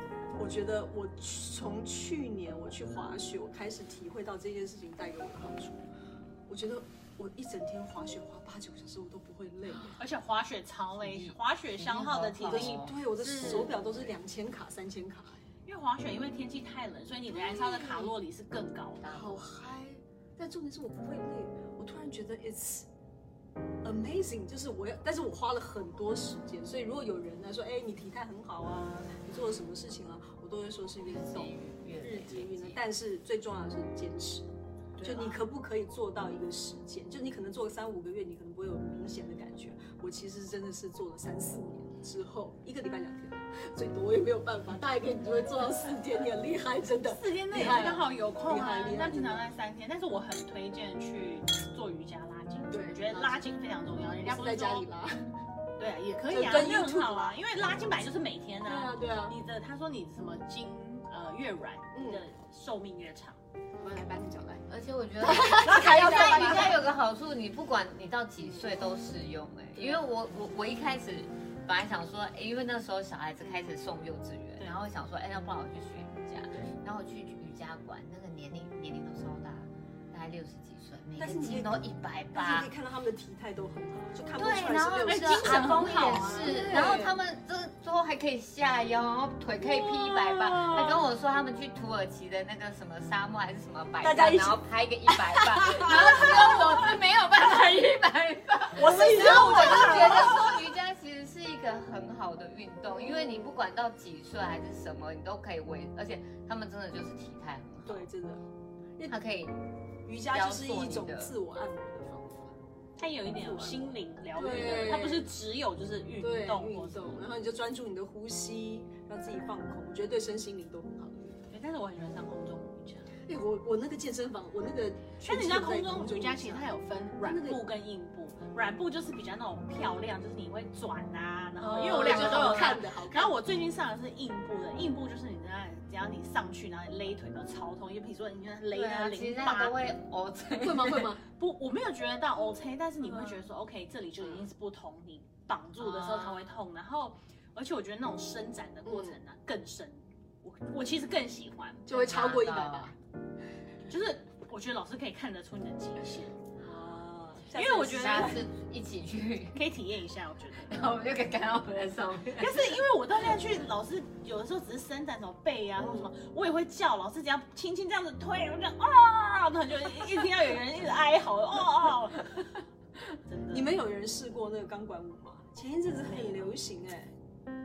我觉得我从去年我去滑雪，我开始体会到这件事情带给我的好处。我觉得我一整天滑雪滑八九个小时，我都不会累。 而且滑雪超嗯累，滑雪消耗的体我的力哦对我的是手表都是两千卡、三千卡，因为滑雪因为天气太冷，所以你燃烧的卡路里是更高的。好嗨！但重点是我不会累，我突然觉得 it's amazing，就是我要，但是我花了很多时间，所以如果有人来说，哎、你体态很好啊，你做了什么事情啊，我都会说是运动，日积月累。但是最重要的是坚持，就啊你可不可以做到一个实践？就你可能做个三五个月，你可能不会有明显的感觉。我其实真的是做了三四年之后，一个礼拜两天，最多我也没有办法，大一点你就会做到四天，你很厉害，真的。四天内也是刚好有空啊，那平常在三天，但是我很推荐去做瑜伽拉筋，对我觉得拉筋非常重要。人家不是是在家说里拉。对啊，也可以啊，就跟那很 YouTube 好啊，因为拉筋本来就是每天对啊啊，，对啊。你的他说你什么筋呃越软，嗯你的寿命越长。我来搬你脚来。而且我觉得那还要瑜伽瑜搬欸伽有个好处，你不管你到几岁都适用哎、因为我我我一开始本来想说，哎，因为那时候小孩子开始送幼稚园，对然后想说，哎，那不然我去学瑜伽对，然后我去瑜伽馆，那个年龄年龄都超大，大概六十几岁，每但是个你筋都一百但八是你可以。看到他们的体态都很好，就看不出来对，然是后六那十个精神阿很公好也啊是，对然后他们这最后还可以下腰，然后腿可以劈一百八。哇他跟我说他们去土耳其的那个什么沙漠还是什么白大山，家一起然后拍个一百八，然后只有我是没有办法一百八。我是然后我就觉得说瑜伽其实是一个很好的运动，因为你不管到几岁还是什么，你都可以维，而且他们真的就是体态很好对，，真的，对，他可以瑜伽就是一种自我按摩的方法，它有一点有心灵疗愈的，对它不是只有就是运对，动运或什么动，然后你就专注你的呼吸，让自己放空，我觉得对身心灵都很好的运动。对但是我很喜欢上空中瑜伽，哎，我我那个健身房，我那个但全你身知都道在空中瑜伽其实它有有分软部跟硬部，软部就是比较那种漂亮，就是你会转啊，然哦后因为我两个都有看看。的好看， 然后我最近上的是硬部的，硬部就是你在那，只要你上去，然后你勒腿都超痛，就比如说你勒对那啊，个其淋实他巴们都，会哦，对会吗？会吗？不，我没有觉得到 OK，但是你会觉得说 OK，这里就已经是不同，你绑住的时候它会痛，然后而且我觉得那种伸展的过程呢、更深，我我其实更喜欢，就会超过一百真吧。就是我觉得老师可以看得出你的极限，啊，因为我觉得下次一起去，可以体验一下，我觉得。然后我们就可以看到我们在上面。但是因为我到现在去，老师有的时候只是伸展什么背啊或什么，我也会叫老师，只要轻轻这样子推，然后这样啊，然后就一听到有人一直哀嚎，哦哦， 真的。你们有人试过那个钢管舞吗？前一阵子很流行哎、